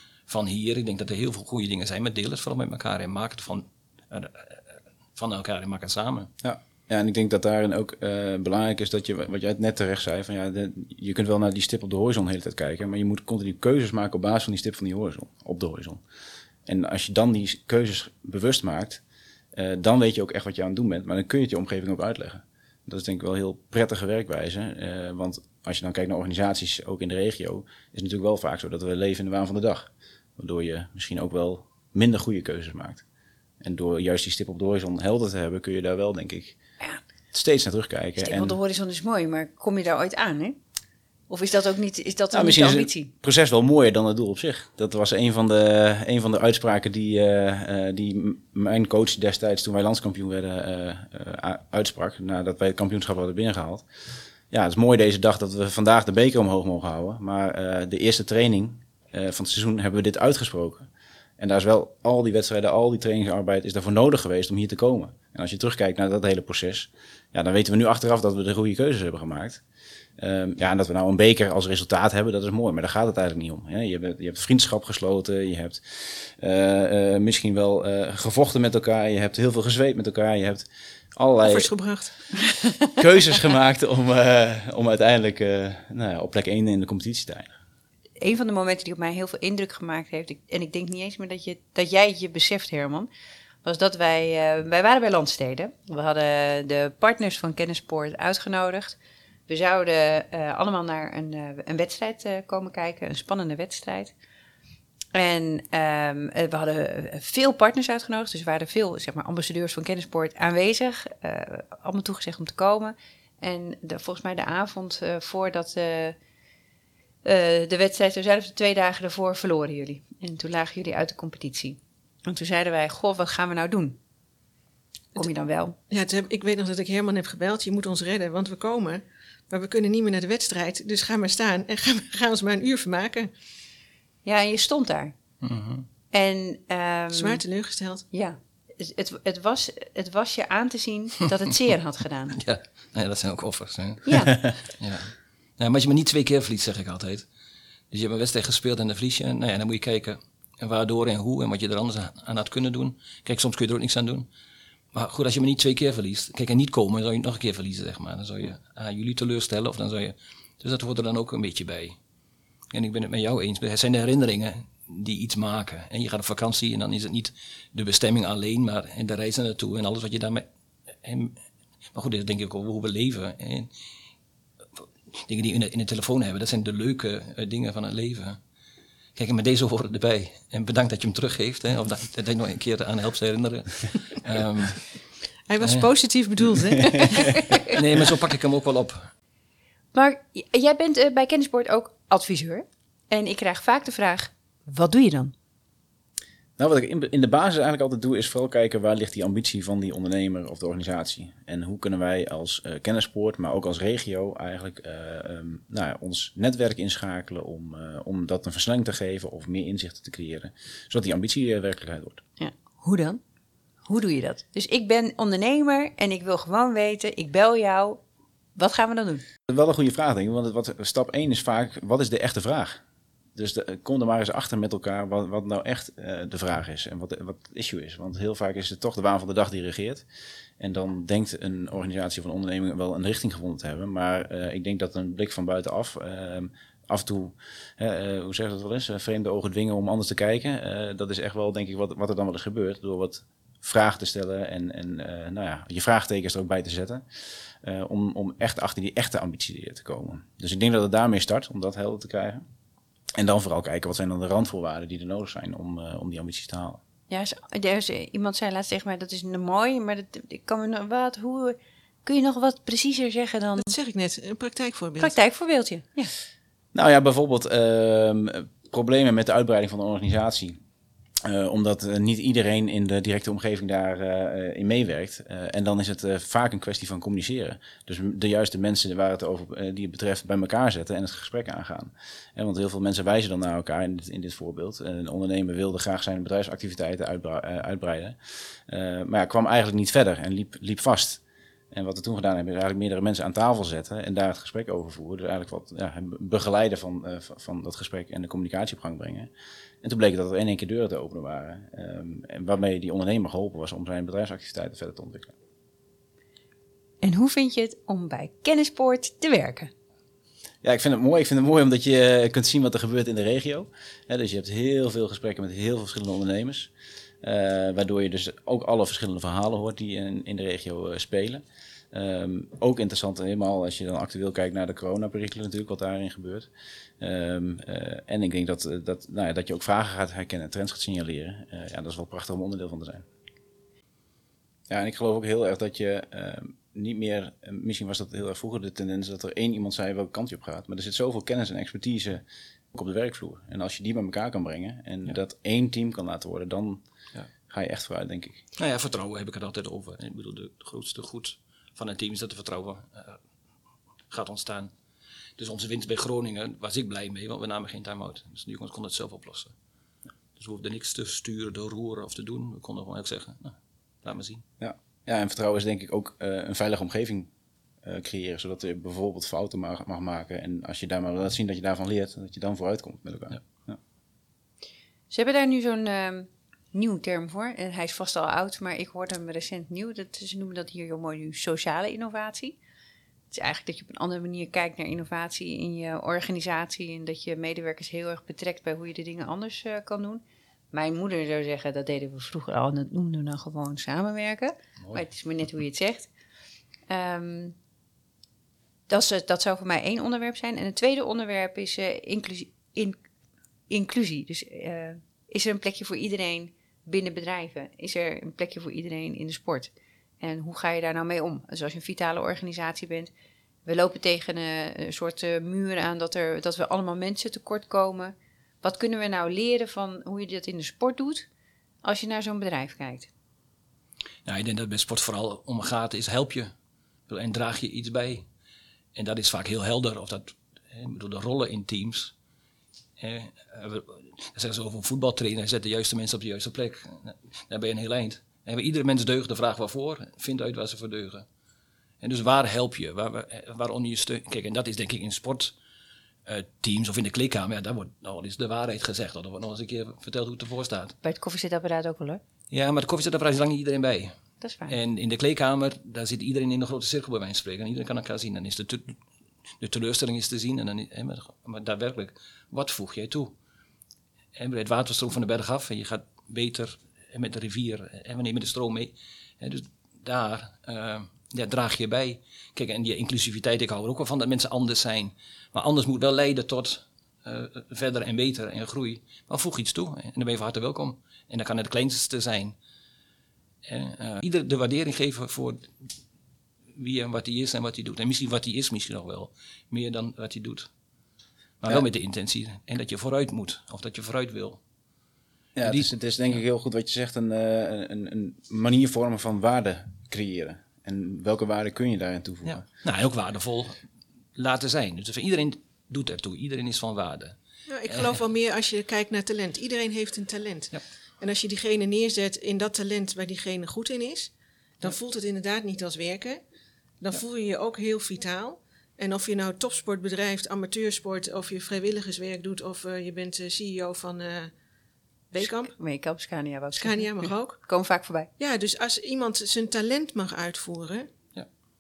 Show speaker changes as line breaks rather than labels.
van hier. Ik denk dat er heel veel goede dingen zijn, maar deel het vooral met elkaar en maak het van, eh, eh, van elkaar en maak het samen.
ja. Ja, en ik denk dat daarin ook eh, belangrijk is dat je, wat jij net terecht zei, van ja, je kunt wel naar die stip op de horizon de hele tijd kijken, maar je moet continu keuzes maken op basis van die stip van die horizon, op de horizon. En als je dan die keuzes bewust maakt, eh, dan weet je ook echt wat je aan het doen bent, maar dan kun je het je omgeving ook uitleggen. Dat is denk ik wel heel prettige werkwijze, eh, want als je dan kijkt naar organisaties, ook in de regio, is het natuurlijk wel vaak zo dat we leven in de waan van de dag. Waardoor je misschien ook wel minder goede keuzes maakt. En door juist die stip op de horizon helder te hebben, kun je daar wel, denk ik. Steeds naar terugkijken.
Stip
en,
op de horizon is mooi, maar kom je daar ooit aan, hè? Of is dat ook niet, is dat
nou,
niet de
is
ambitie?
het proces wel mooier dan het doel op zich. Dat was een van de, een van de uitspraken die, eh, eh, die mijn coach destijds, toen wij landskampioen werden, eh, eh, u- uitsprak. Nadat wij het kampioenschap hadden binnengehaald. Ja, het is mooi deze dag dat we vandaag de beker omhoog mogen houden. Maar de eerste training van het seizoen hebben we dit uitgesproken. En daar is wel al die wedstrijden, al die trainingsarbeid is daarvoor nodig geweest om hier te komen. En als je terugkijkt naar dat hele proces, ja, dan weten we nu achteraf dat we de goede keuzes hebben gemaakt. Ehm, ja, en dat we nou een beker als resultaat hebben, dat is mooi. Maar daar gaat het eigenlijk niet om. Hè? Je, hebt, je hebt vriendschap gesloten, je hebt eh, eh, misschien wel eh, gevochten met elkaar, je hebt heel veel gezweet met elkaar, je hebt allerlei
Offers gebracht.
keuzes gemaakt om, eh, om uiteindelijk eh, nou ja, op plek 1 in de competitie te eindigen.
een van de momenten die op mij heel veel indruk gemaakt heeft, ik- en ik denk niet eens meer dat, je, dat jij het je beseft, Herman, was dat wij, eh, wij waren bij Landsteden. We hadden de partners van Kennispoort uitgenodigd. We zouden eh, allemaal naar een, eh, een wedstrijd komen kijken, een spannende wedstrijd. En ehm, eh, we hadden veel partners uitgenodigd, dus er waren veel zeg maar, ambassadeurs van Kennispoort aanwezig. allemaal toegezegd om te komen. En volgens mij de avond voordat de wedstrijd zou zijn, twee dagen daarvoor, verloren jullie. En toen lagen jullie uit de competitie. En toen zeiden wij, goh, wat gaan we nou doen? Kom je dan wel?
Ja, heb- ik weet nog dat ik Herman heb gebeld. Je moet ons redden, want we komen. Maar we kunnen niet meer naar de wedstrijd. Dus ga maar staan en ga, ga ons maar een uur vermaken.
Ja, en je stond daar.
Mhm.
En, ehm,
Zwaar teleurgesteld.
Ja, het, het, het, was, het was je aan te zien dat het zeer had gedaan.
Ja, nou ja, dat zijn ook offers. Hè?
Ja,
Ja. Ja, maar als je maar niet twee keer verliest, zeg ik altijd. Dus je hebt een wedstrijd gespeeld en dan verlies je. Nou ja, dan moet je kijken en waardoor en hoe en wat je er anders aan aan had kunnen doen. Kijk, soms kun je er ook niks aan doen. Maar goed, als je maar niet twee keer verliest. Kijk, en niet komen, dan zou je nog een keer verliezen, zeg maar. Dan zou je ah, jullie teleurstellen of dan zou je... Dus dat hoort er dan ook een beetje bij. En ik ben het met jou eens. Het zijn de herinneringen die iets maken. En je gaat op vakantie en dan is het niet de bestemming alleen, maar en de reis naartoe en alles wat je daarmee... Maar goed, dat denk ik over hoe we leven. En dingen die we in de, in de telefoon hebben, dat zijn de leuke eh, dingen van het leven. Kijk, met deze horen erbij. En bedankt dat je hem teruggeeft. Hè, of dat, dat je nog een keer aan helpt herinneren. Ehm,
Hij was positief bedoeld, hè?
nee, maar zo pak ik hem ook wel op.
maar jij bent eh, bij Kennispoort ook adviseur. En ik krijg vaak de vraag, wat doe je dan?
Nou, wat ik in, in de basis eigenlijk altijd doe, is vooral kijken waar ligt die ambitie van die ondernemer of de organisatie. En hoe kunnen wij als eh kennispoort, maar ook als regio eigenlijk eh, ehm, nou ja, ons netwerk inschakelen om, eh, om dat een versnelling te geven of meer inzichten te creëren. Zodat die ambitie werkelijkheid wordt.
Ja. Hoe dan? Hoe doe je dat? Dus ik ben ondernemer en ik wil gewoon weten, ik bel jou. Wat gaan we dan doen?
Wel een goede vraag, denk ik. Want wat, stap 1 is vaak, wat is de echte vraag? Dus de, kom er maar eens achter met elkaar wat, wat nou echt eh, de vraag is en wat, wat het issue is. Want heel vaak is het toch de waan van de dag die regeert. En dan denkt een organisatie of een onderneming wel een richting gevonden te hebben. Maar eh, ik denk dat een blik van buitenaf eh, af en toe, eh, hoe zeg je dat wel eens, vreemde ogen dwingen om anders te kijken. Dat is echt wel, denk ik, wat, wat er dan wel gebeurt. Door wat vragen te stellen en, en nou ja, je vraagtekens er ook bij te zetten. om, om echt achter die echte ambitie te komen. Dus ik denk dat het daarmee start, om dat helder te krijgen. En dan vooral kijken, wat zijn dan de randvoorwaarden die er nodig zijn om, eh, om die ambities te halen.
Ja, is- is, iemand zei laatst tegen mij, dat is mooi, maar dat, ik kan me nog wat, hoe, kun je nog wat preciezer zeggen dan
Dat zeg ik net, een praktijkvoorbeeld.
praktijkvoorbeeldje? Ja.
Nou ja, bijvoorbeeld ehm, problemen met de uitbreiding van de organisatie. Eh, omdat eh, niet iedereen in de directe omgeving daarin in meewerkt. Eh, en dan is het eh, vaak een kwestie van communiceren. Dus de juiste mensen waar het over, eh, die het betreft bij elkaar zetten en het gesprek aangaan. Eh, want heel veel mensen wijzen dan naar elkaar in dit, in dit voorbeeld. Eh, een ondernemer wilde graag zijn bedrijfsactiviteiten eh, uitbreiden. Eh, maar ja, kwam eigenlijk niet verder en liep, liep vast. En wat we toen gedaan hebben, is eigenlijk meerdere mensen aan tafel zetten en daar het gesprek over voeren. Dus eigenlijk wat ja, begeleiden van, eh, van- van dat gesprek en de communicatie op gang brengen. En toen bleek dat er in één keer deuren te openen waren. ehm, en waarmee die ondernemer geholpen was om zijn bedrijfsactiviteiten verder te ontwikkelen.
En hoe vind je het om bij Kennispoort te werken?
Ja, ik vind het mooi. Ik vind het mooi omdat je eh, kunt zien wat er gebeurt in de regio. Dus je hebt heel veel gesprekken met heel veel verschillende ondernemers. Eh, waardoor je dus ook alle verschillende verhalen hoort die in, in de regio eh, spelen. Ehm, ook interessant helemaal als je dan actueel kijkt naar de coronaperikelen natuurlijk, wat daarin gebeurt. Ehm, eh, en ik denk dat, eh, dat, nou ja, dat je ook vragen gaat herkennen, trends gaat signaleren. Eh, ja, dat is wel prachtig om onderdeel van te zijn. Ja, en ik geloof ook heel erg dat je ehm, niet meer, misschien was dat heel erg vroeger de tendens dat er één iemand zei welke kant je op gaat. Maar er zit zoveel kennis en expertise ook op de werkvloer. En als je die bij elkaar kan brengen en dat één team kan laten worden, dan
Ja.
ga je echt vooruit, denk ik.
Nou ja, vertrouwen heb ik het altijd over. Ik bedoel, de grootste goed van een team is dat er vertrouwen eh, gaat ontstaan. Dus onze winst bij Groningen was ik blij mee, want we namen geen time-out. Dus jongens konden het zelf oplossen. Dus we hoefden niks te sturen, te roeren of te doen. We konden gewoon ook zeggen, nou, laat maar zien.
Ja, ja en vertrouwen is denk ik ook eh, een veilige omgeving eh, creëren, zodat je bijvoorbeeld fouten mag, mag maken. En als je daar maar laat zien dat je daarvan leert, dat je dan vooruit komt met elkaar.
Ja.
Ja.
Ze hebben daar nu zo'n ehm nieuw term voor. En hij is vast al oud, maar ik hoorde hem recent nieuw. Dat, ze noemen dat hier heel mooi nu sociale innovatie. Het is eigenlijk dat je op een andere manier kijkt naar innovatie in je organisatie en dat je medewerkers heel erg betrekt bij hoe je de dingen anders eh, kan doen. Mijn moeder zou zeggen, dat deden we vroeger al en dat noemden we dan gewoon samenwerken. Maar het is maar net hoe je het zegt. Ehm, dat, is, dat zou voor mij één onderwerp zijn. En het tweede onderwerp is eh, inclusie, in, inclusie. Dus eh, is er een plekje voor iedereen binnen bedrijven? Is er een plekje voor iedereen in de sport? En hoe ga je daar nou mee om? Dus als je een vitale organisatie bent, we lopen tegen een, soort eh, muur aan dat, er, dat we allemaal mensen tekort komen. Wat kunnen we nou leren van hoe je dat in de sport doet als je naar zo'n bedrijf kijkt?
Nou, ik denk dat bij sport vooral om gaat is help je en draag je iets bij. En dat is vaak heel helder. Of dat, bedoel, de rollen in teams. Eh, Dan zeggen ze over voetbaltrainer, zet de juiste mensen op de juiste plek. Daar ben je een heel eind. En bij iedere mens deugt de vraag waarvoor. Vind uit waar ze voor deugen. En dus waar help je? Waar, waar, waaronder je steun. Kijk, en dat is denk ik in sportteams of in de kleedkamer. Ja, daar wordt nog wel eens de waarheid gezegd. Of er wordt nog eens een keer verteld hoe het ervoor staat.
Bij het koffiezetapparaat ook wel hoor.
Ja, maar de koffiezetapparaat is lang niet iedereen bij.
Dat is waar.
En in de kleedkamer, daar zit iedereen in een grote cirkel bij wijze van spreken. En iedereen kan elkaar zien. Dan is de, de teleurstelling is te zien. En dan, hè, maar, maar daadwerkelijk, wat voeg jij toe? En het water stroomt van de berg af en je gaat beter met de rivier en wanneer met de stroom mee. Hè, dus daar eh, ja, draag je bij. Kijk, en die inclusiviteit, ik hou er ook wel van dat mensen anders zijn. Maar anders moet wel leiden tot eh, verder en beter en groei. Maar voeg iets toe en dan ben je van harte welkom. En dan kan het het kleinste zijn. En, eh, ieder de waardering geven voor wie en wat hij is en wat hij doet. En misschien wat hij is misschien nog wel. Meer dan wat hij doet. Maar wel met de intentie. En dat je vooruit moet. Of dat je vooruit wil.
Ja, het
Die-
is, het is denk ik heel goed wat je zegt, een, eh, een, een manier vormen van waarde creëren. En welke waarde kun je daarin toevoegen?
Ja. Nou, en ook waardevol laten zijn. Dus voor iedereen doet ertoe. Iedereen is van waarde.
Nou, ik geloof wel meer als je kijkt naar talent. Iedereen heeft een talent.
Ja.
En als je diegene neerzet in dat talent waar diegene goed in is, dan voelt het inderdaad niet als werken. Dan voel je je ook heel vitaal. En of je nou topsport bedrijft, amateursport, of je vrijwilligerswerk doet, of eh, je bent eh, CEO van eh Weekamp,
Make-up, Scania. wou
Scania mag ook.
Komen vaak voorbij.
Ja, dus als iemand zijn talent mag uitvoeren,
Ja.